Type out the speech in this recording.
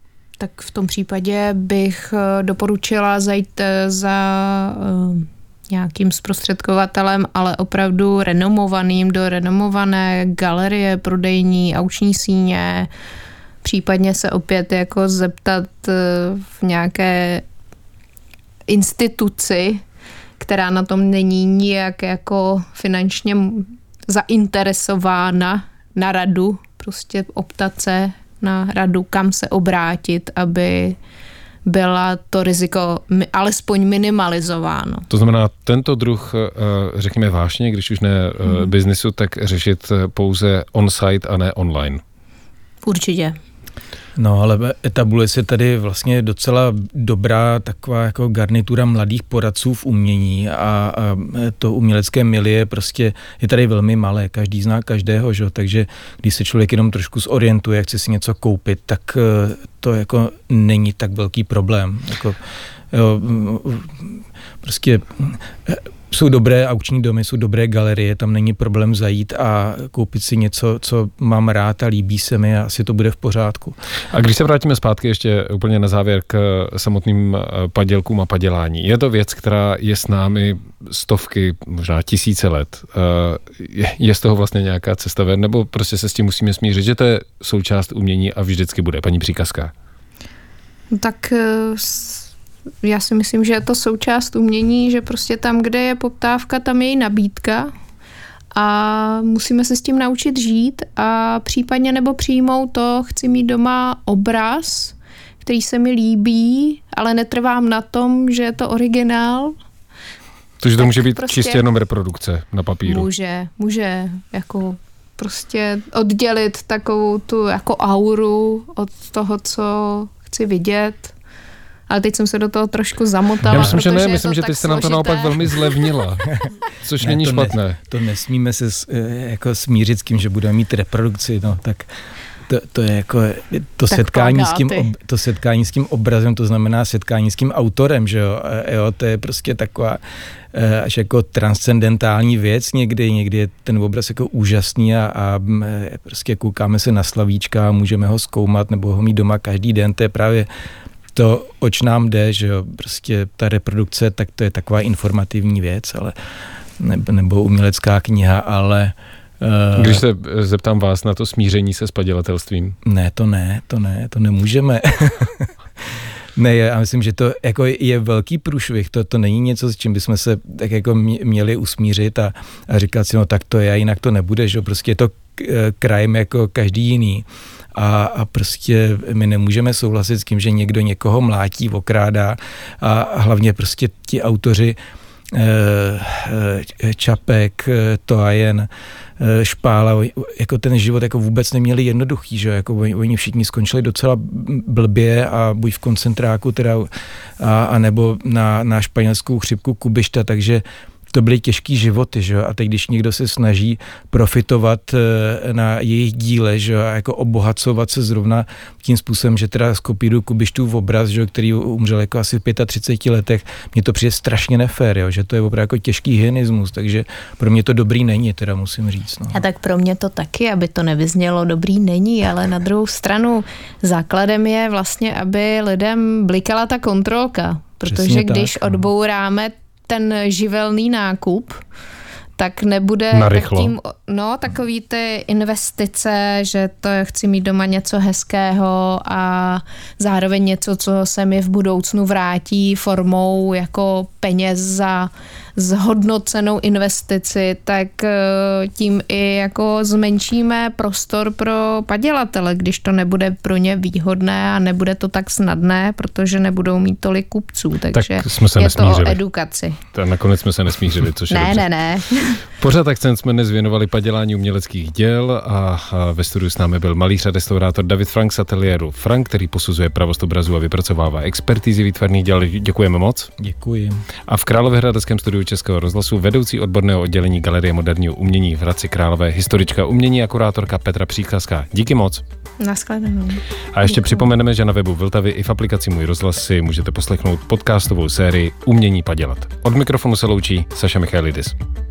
Tak v tom případě bych eh, doporučila zajít za nějakým zprostředkovatelem, ale opravdu renomovaným do renomované galerie, prodejní, auční síně, případně se opět jako zeptat eh, v nějaké instituci, která na tom není nijak jako finančně zainteresována na radu, prostě optat se na radu, kam se obrátit, aby byla to riziko alespoň minimalizováno. To znamená, tento druh, eh, řekněme vášně, když už ne hmm. biznisu, tak řešit eh, pouze on-site a ne online. Určitě. No, ale etabluje se tady vlastně docela dobrá taková jako garnitura mladých poradců v umění a, a to umělecké milie prostě je tady velmi malé, každý zná každého, že? takže když se člověk jenom trošku zorientuje, chce si něco koupit, tak eh, to jako není tak velký problém. Jako, jo, prostě eh, jsou dobré aukční domy, jsou dobré galerie, tam není problém zajít a koupit si něco, co mám rád a líbí se mi a asi to bude v pořádku. A když se vrátíme zpátky ještě úplně na závěr k samotným eh, padělkům a padělání. Je to věc, která je s námi stovky, možná tisíce let. Eh, je z toho vlastně nějaká cesta ven, nebo prostě se s tím musíme smířit, že to je součást umění a vždycky bude, paní příkazka? Tak eh, já si myslím, že je to součást umění, že prostě tam, kde je poptávka, tam je i nabídka a musíme se s tím naučit žít a případně nebo přijmout to, chci mít doma obraz, který se mi líbí, ale netrvám na tom, že je to originál. Takže to může být prostě čistě jenom reprodukce na papíru. Může, může, jako prostě oddělit takovou tu jako auru od toho, co chci vidět ale teď jsem se do toho trošku zamotala. Já myslím, že ne, myslím, že ty jste nám to naopak velmi zlevnila, což ne, není to špatné. Ne, to nesmíme se s, eh, jako smířit s tím, že budeme mít reprodukci, no tak to, to je jako to setkání, s tím, ob, to setkání s tím obrazem, to znamená setkání s tím autorem, že jo, jo to je prostě taková eh, až jako transcendentální věc někdy, někdy je ten obraz jako úžasný a, a prostě koukáme se na slavíčka a můžeme ho zkoumat nebo ho mít doma každý den, to je právě to, oč nám jde, že jo, prostě ta reprodukce, tak to je taková informativní věc, ale nebo, nebo umělecká kniha, ale uh, když se zeptám vás na to smíření se s padělatelstvím. Ne, to ne, to ne, to nemůžeme. Ne, já myslím, že to jako je velký průšvih, to, to není něco, s čím bychom se tak jako měli usmířit a, a říkat si, no tak to je, jinak to nebude, že prostě je to crime jako každý jiný. A, a prostě my nemůžeme souhlasit s tím, že někdo někoho mlátí, okrádá a hlavně prostě ti autoři Eh, eh, Čapek, eh, Toajen, Špála, jako ten život jako vůbec neměli jednoduchý, že jako oni, oni všichni skončili docela blbě a buď v koncentráku teda a, a nebo na, na španělskou chřipku Kubišta, takže to byly těžký životy, že a teď když někdo se snaží profitovat eh, na jejich díle, že a jako obohacovat se zrovna tím způsobem, že teda skopíru Kubištův obraz, že který umřel jako asi v 35 letech, mně to přijde strašně nefér, jo, že to je opravdu jako těžký hyenismus, takže pro mě to dobrý není, teda musím říct. No. A tak pro mě to taky, aby to nevyznělo dobrý není, ale na druhou stranu základem je vlastně, aby lidem blikala ta kontrolka, protože Přesně když tak, no. odbouráme ten živelný nákup, tak nebude tím, no, takový ty investice, že to chci mít doma něco hezkého a zároveň něco, co se mi v budoucnu vrátí formou jako peněz za zhodnocenou investici, tak eh, tím i jako zmenšíme prostor pro padělatele, když to nebude pro ně výhodné a nebude to tak snadné, protože nebudou mít tolik kupců. Takže tak jsme se je nesmířili. to o edukaci. Tak nakonec jsme se nesmířili, což ne, je Ne, ne, Pořád akcent jsme dnes věnovali padělání uměleckých děl a, ve studiu s námi byl malíř a restaurátor David Frank z ateliéru Frank, který posuzuje pravost obrazu a vypracovává expertizy výtvarných děl. Děkujeme moc. Děkuji. A v Královéhradeckém studiu Českého rozhlasu vedoucí odborného oddělení Galerie moderního umění v Hradci Králové, historička umění a kurátorka Petra Příkazka. Díky moc. Naschledanou. A ještě Děkuji. připomeneme, že na webu Vltavy i v aplikaci Můj rozhlas si můžete poslechnout podcastovou sérii Umění padělat. Od mikrofonu se loučí Saša Michailidis.